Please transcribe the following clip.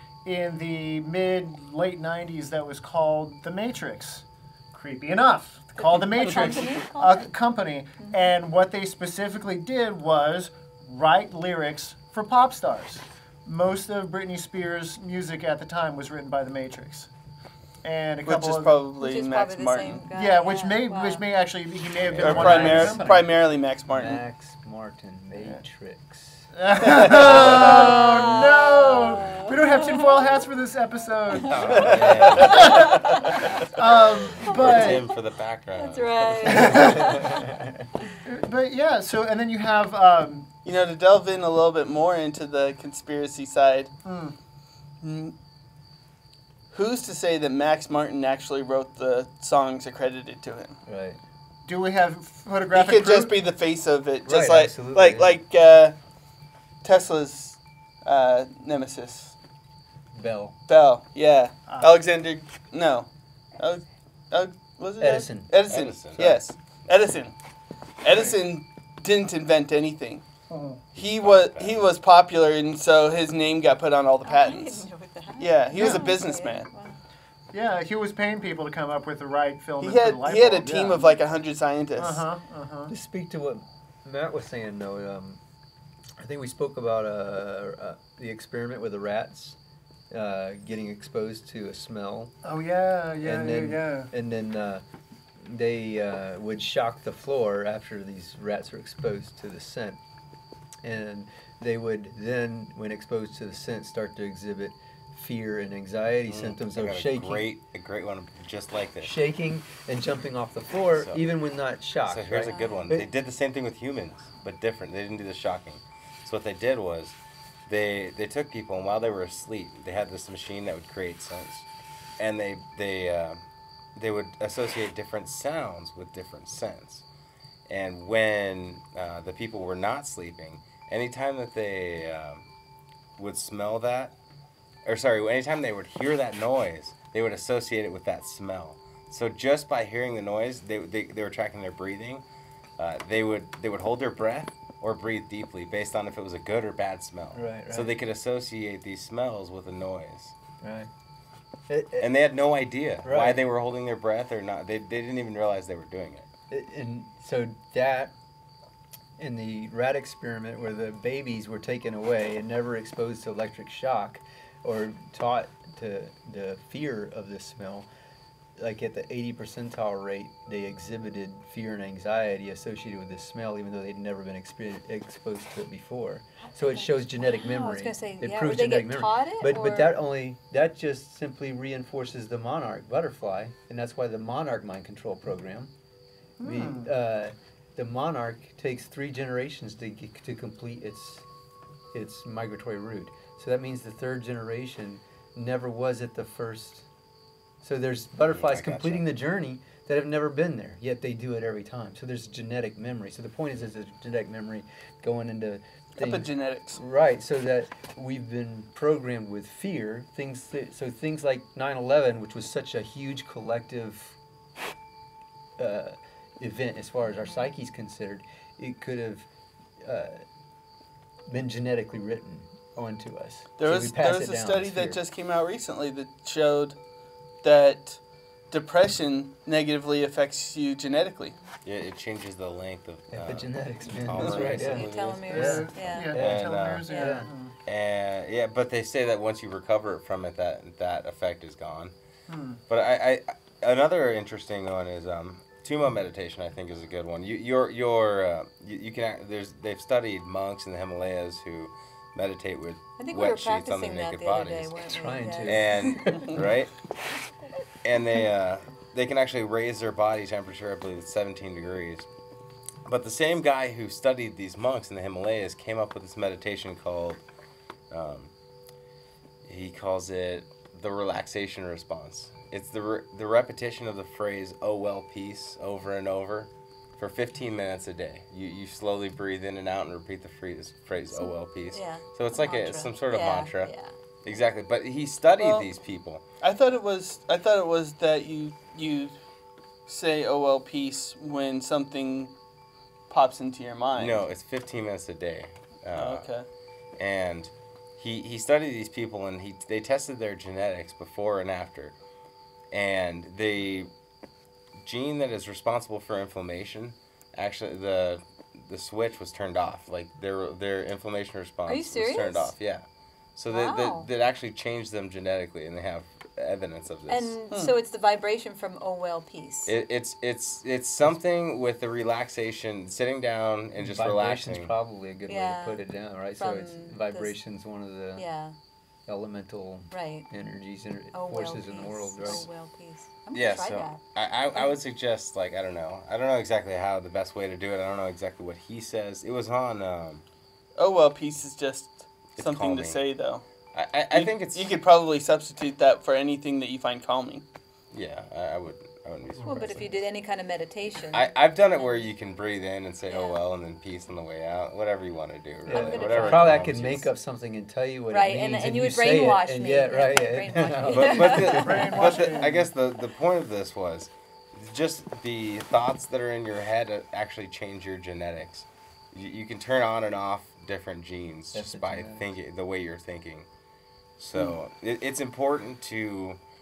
in the mid late '90s that was called The Matrix. Creepy enough, called The Matrix, a company, and what they specifically did was write lyrics for pop stars. Most of Britney Spears' music at the time was written by The Matrix, and a Which couple is of probably Which is Max probably the Martin. same guy. yeah, which may wow. which may actually he may have been Or one primar- company. primarily Max Martin. Max Martin, Matrix. oh no! We don't have tinfoil hats for this episode. Oh. Um, but Tim for the background. That's right. but yeah, so and then you have um, You know, to delve in a little bit more into the conspiracy side, hmm, mm, who's to say that Max Martin actually wrote the songs accredited to him? Right. do we have photographic? He photographic could proof? just be the face of it, just Right, like absolutely, like like uh, Tesla's uh, nemesis, Bell. Bell. Yeah, Ah. Alexander. No, Ale- Ale- was it Edison. Edison. Edison. Yes, Edison. Edison didn't invent anything. He was he was popular, and so his name got put on all the Oh, I didn't patents. know what the heck. Yeah, he was a businessman. Yeah, he was paying people to come up with the right He filament for had the he had a bulb, team yeah. of like a hundred scientists. Uh huh. Uh huh. To speak to what Matt was saying, though, um, I think we spoke about uh, uh, the experiment with the rats uh, getting exposed to a smell, Oh yeah, yeah, and yeah, then yeah. and then uh, they uh, would shock the floor after these rats were exposed to the scent, and they would then, when exposed to the scent, start to exhibit fear and anxiety Mm, symptoms of got a. Great, a great one, just like this. shaking and jumping off the floor, So- even when not shocked. So here's right? a good one. They did the same thing with humans, but different. They didn't do the shocking. So what they did was, they they took people and while they were asleep, they had this machine that would create scents, and they they uh, they would associate different sounds with different scents. And when uh, the people were not sleeping, anytime that they um, would smell that, or sorry, anytime they would hear that noise, they would associate it with that smell. So just by hearing the noise, they, they, they were tracking their breathing. Uh, they would they would hold their breath or breathe deeply based on if it was a good or bad smell. Right, right. So they could associate these smells with a noise. Right. It- it- and they had no idea why they were holding their breath or not. They, they didn't even realize they were doing it. and so that in the rat experiment where the babies were taken away and never exposed to electric shock or taught to the fear of the smell like at the 80 percentile rate they exhibited fear and anxiety associated with the smell even though they'd never been exposed to it before. So it shows genetic Wow, I was memory. say, it yeah, proves genetic memory. it, but or- but that only that just simply reinforces the monarch butterfly and that's why the monarch mind control program Hmm. uh, the monarch takes three generations to get, to complete its its migratory route. So that means the third generation never was at the first. So there's butterflies gotcha. completing the journey that have never been there, yet they do it every time. So there's genetic memory. So the point is, there's a genetic memory going into things. Epigenetics. Right, so that we've been programmed with fear. Things that, so things like 9/11, which was such a huge collective uh, event as far as our psyche's considered, it could have uh, been genetically written onto us. There So was there was a study that fear. just came out recently that showed that depression negatively affects you genetically. Yeah, it changes the length of uh, epigenetics, man. That's the right. rest Yeah. of Your it is. telomeres. Yeah, Yeah. yeah, And, uh, yeah. yeah. And yeah, but they say that once you recover from it, that that effect is gone. Hmm. But I, I another interesting one is um, Tummo meditation. I think is a good one. You your your uh, you, you can there's they've studied monks in the Himalayas who meditate with I think we wet were sheets on their naked the bodies. day. Trying to. and right and they uh, they can actually raise their body temperature i believe it's 17 degrees but the same guy who studied these monks in the himalayas came up with this meditation called um, he calls it the relaxation response it's the, re- the repetition of the phrase oh well peace over and over for 15 minutes a day you, you slowly breathe in and out and repeat the phrase, phrase oh well peace Yeah. so it's like a, some sort of Yeah, mantra Yeah. Exactly, but he studied Well- these people. I thought it was I thought it was that you you say oh well peace when something pops into your mind. No, it's 15 minutes a day. Uh, Oh, okay. And he, he studied these people and he they tested their genetics before and after. And the gene that is responsible for inflammation, actually the the switch was turned off. Like their their inflammation response was serious? turned off. Yeah. So they, Wow. they, that actually changed them genetically, and they have evidence of this. And hmm. so it's the vibration from oh well peace. It, it's it's it's something with the relaxation, sitting down and just Vibration's relaxing. probably a good Yeah. way to put it down, right? so it's From this- vibration's one of the yeah. Elemental Right. energies and Oh forces peace. in the world, right? Oh well peace. I'm Yeah, try so that. I, I, I would suggest like I don't know I don't know exactly how the best way to do it. I don't know exactly what he says. It was on. Um, Oh well peace is just It's something to say though. I, I, I You- think it's you could probably substitute that for anything that you find calming. yeah. I, I would I wouldn't be surprised. Well, but if you did any kind of meditation, I, I've done it where you can breathe in and say, oh well, and then peace on the way out. Whatever you want to do. Really. gonna Whatever try. Probably I could you. make up something and tell you what Right, it and- means, and you would say it, brainwash me. Yeah, Yeah, right. Yeah. but, but, the, but the. I guess the, the point of this was just the thoughts that are in your head uh, actually change your genetics. You, you can turn on and off different genes just by Epigenetics. thinking the way you're thinking. So it, it's important to